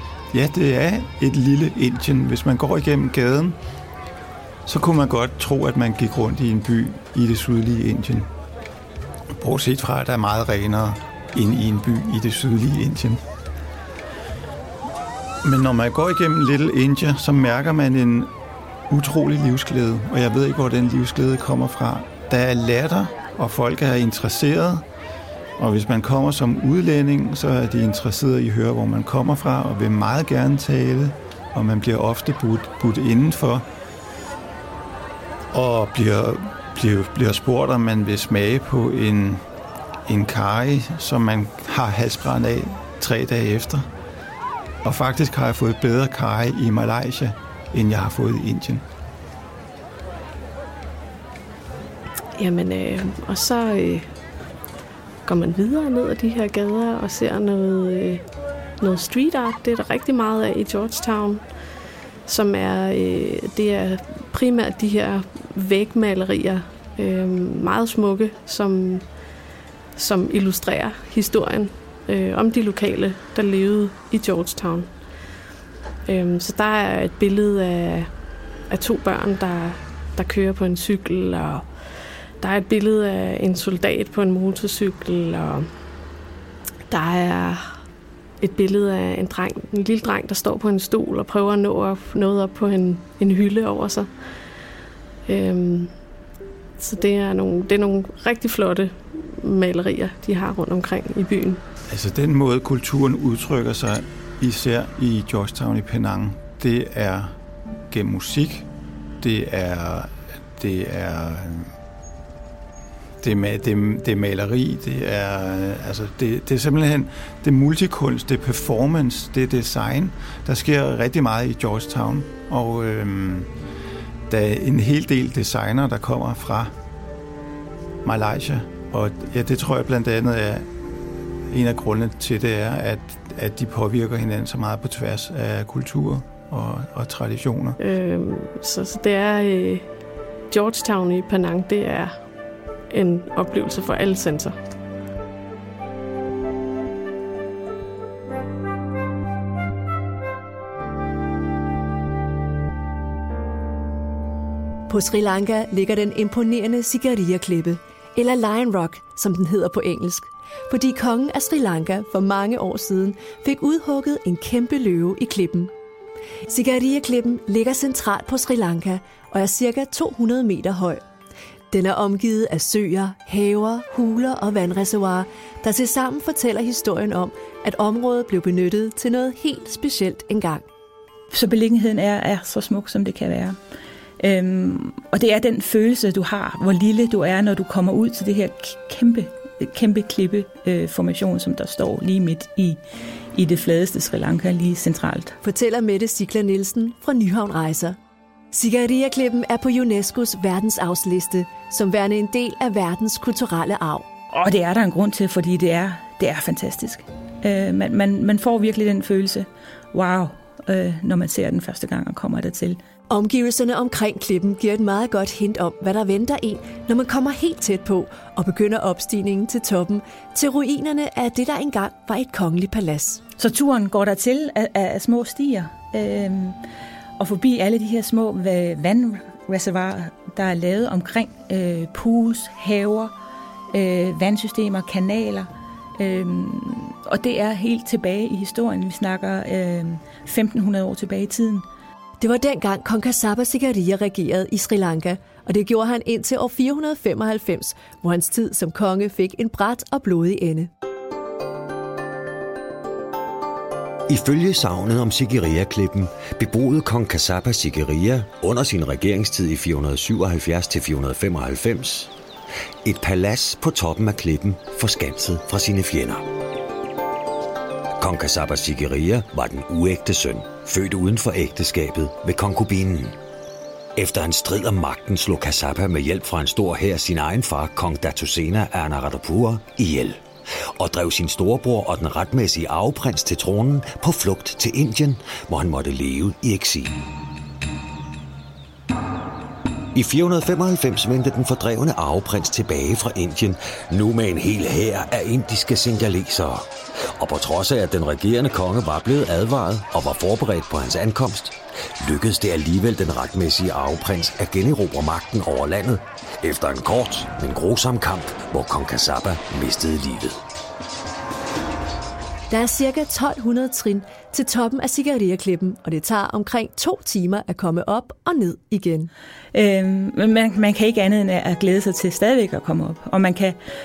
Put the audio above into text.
Ja, det er et lille Indien. Hvis man går igennem gaden, så kunne man godt tro, at man gik rundt i en by i det sydlige Indien. Bortset fra, at der er meget renere end i en by i det sydlige Indien. Men når man går igennem Little India, så mærker man en utrolig livsglæde, og jeg ved ikke, hvor den livsglæde kommer fra. Der er latter, og folk er interesseret, og hvis man kommer som udlænding, så er de interesseret i at høre, hvor man kommer fra, og vil meget gerne tale, og man bliver ofte budt, budt indenfor, og bliver, bliver, bliver spurgt, om man vil smage på en, en kari, som man har halsbrand af tre dage efter. Og faktisk har jeg fået bedre kari i Malaysia, end jeg har fået i Indien. Jamen, øh, og så øh, går man videre ned ad de her gader og ser noget, øh, noget street art. Det er der rigtig meget af i Georgetown, som er, øh, det er primært de her vægmalerier, øh, meget smukke, som, som illustrerer historien øh, om de lokale, der levede i Georgetown. Øh, så der er et billede af, af to børn, der, der kører på en cykel, og der er et billede af en soldat på en motorcykel, og der er et billede af en, dreng, en lille dreng, der står på en stol og prøver at nå op, noget op på en, en hylde over sig. Øhm, så det er, nogle, det er nogle rigtig flotte malerier, de har rundt omkring i byen. Altså den måde, kulturen udtrykker sig, især i Georgetown i Penang, det er gennem musik, det er, det er det det, det er maleri, det er, altså det, det er simpelthen det er multikunst, det er performance, det er design. Der sker rigtig meget i Georgetown, og øhm, der er en hel del designer, der kommer fra Malaysia, og ja, det tror jeg blandt andet er en af grundene til det er, at, at de påvirker hinanden så meget på tværs af kultur og, og traditioner. Øhm, så, så det er øh, Georgetown i Penang, det er en oplevelse for alle sensorer. På Sri Lanka ligger den imponerende Sigiriya-klippe, eller Lion Rock, som den hedder på engelsk, fordi kongen af Sri Lanka for mange år siden fik udhugget en kæmpe løve i klippen. Sigiriya-klippen ligger centralt på Sri Lanka og er cirka 200 meter høj. Den er omgivet af søer, haver, huler og vandreservoirer, der til sammen fortæller historien om, at området blev benyttet til noget helt specielt engang. Så beliggenheden er, er så smuk, som det kan være. Øhm, og det er den følelse, du har, hvor lille du er, når du kommer ud til det her kæmpe, kæmpe klippeformation, øh, som der står lige midt i, i det fladeste Sri Lanka, lige centralt. Fortæller Mette Sikler Nielsen fra Nyhavn Rejser. Sigariya-klippen er på UNESCO's verdensarvsliste, som værende en del af verdens kulturelle arv. Og det er der en grund til, fordi det er, det er fantastisk. Øh, man, man, man får virkelig den følelse, wow, øh, når man ser den første gang og kommer der til. Omgivelserne omkring klippen giver et meget godt hint om, hvad der venter en, når man kommer helt tæt på og begynder opstigningen til toppen, til ruinerne af det, der engang var et kongeligt palads. Så turen går der til af, af små stier, øh, og forbi alle de her små vandreservoirer, der er lavet omkring øh, pools, haver, øh, vandsystemer, kanaler. Øh, og det er helt tilbage i historien. Vi snakker øh, 1500 år tilbage i tiden. Det var dengang kong Kassaba Sigariya regerede i Sri Lanka, og det gjorde han indtil år 495, hvor hans tid som konge fik en bræt og blodig ende. Ifølge savnet om Sigiriya-klippen beboede kong Kasapa Sigiriya under sin regeringstid i 477-495 et palads på toppen af klippen forskanset fra sine fjender. Kong Kasapa Sigiriya var den uægte søn, født uden for ægteskabet ved konkubinen. Efter en strid om magten slog Kassapa med hjælp fra en stor hær sin egen far, kong Datusena Anaradapura, ihjel og drev sin storebror og den retmæssige arveprins til tronen på flugt til Indien, hvor han måtte leve i eksil. I 495 vendte den fordrevne arveprins tilbage fra Indien, nu med en hel hær af indiske singalesere. Og på trods af, at den regerende konge var blevet advaret og var forberedt på hans ankomst, lykkedes det alligevel den retmæssige arveprins at generobre magten over landet, efter en kort, men grusom kamp, hvor kong Kassapa mistede livet. Der er ca. 1200 trin til toppen af Sigariya-klippen, og det tager omkring to timer at komme op og ned igen. Øhm, man, man kan ikke andet end at glæde sig til stadigvæk at komme op. Og man kan